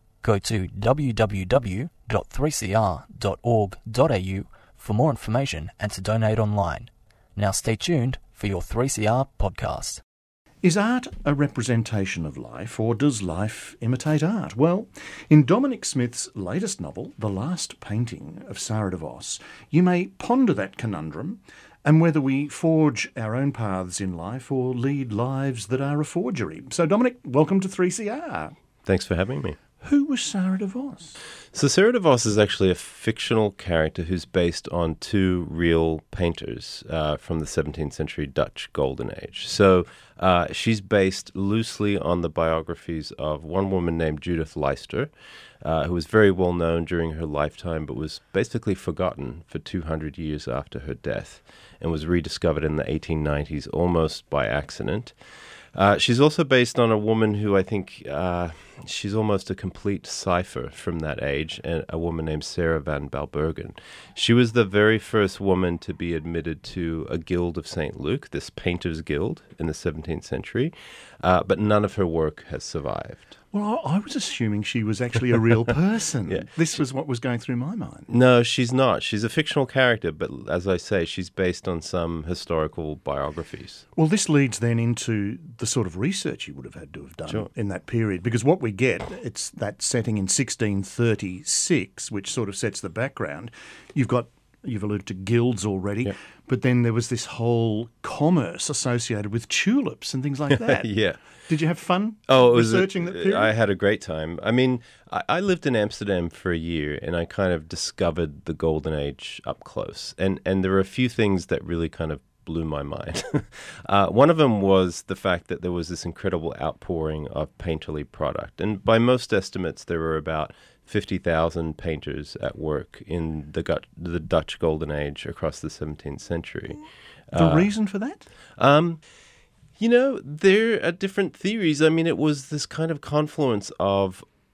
Go to www.3cr.org.au for more information and to donate online. Now stay tuned for your 3CR podcast. Is art a representation of life, or does life imitate art? Well, in Dominic Smith's latest novel, The Last Painting of Sara de Vos, you may ponder that conundrum and whether we forge our own paths in life or lead lives that are a forgery. So, Dominic, welcome to 3CR. Thanks for having me. Who was Sara de Vos? So, Sara de Vos is actually a fictional character who's based on two real painters uh, from the 17th century Dutch Golden Age. So, uh, she's based loosely on the biographies of one woman named Judith Leyster, uh, who was very well known during her lifetime but was basically forgotten for 200 years after her death and was rediscovered in the 1890s almost by accident. Uh, she's also based on a woman who I think uh, she's almost a complete cipher from that age, and a woman named Sarah van Balbergen. She was the very first woman to be admitted to a guild of St. Luke, this painters' guild in the 17th century, uh, but none of her work has survived. Well, I, I was assuming she was actually a real person. Yeah. This was what was going through my mind. No, she's not. She's a fictional character, but as I say, she's based on some historical biographies. Well, this leads then into the sort of research you would have had to have done Sure. in that period, because what we get, it's that setting in 1636, which sort of sets the background. You've got, you've alluded to guilds already, Yep. But then there was this whole commerce associated with tulips and things like that. yeah. Did you have fun Oh, it was a- researching that period? I had a great time. I mean, I, I lived in Amsterdam for a year, and I kind of discovered the golden age up close. And and there were a few things that really kind of blew my mind. uh, one of them was the fact that there was this incredible outpouring of painterly product, and by most estimates, there were about. 50,000 painters at work in the, gut, the Dutch Golden Age across the 17th century. the reason for that? Um, you know, there are different theories. I mean, it was this kind of confluence of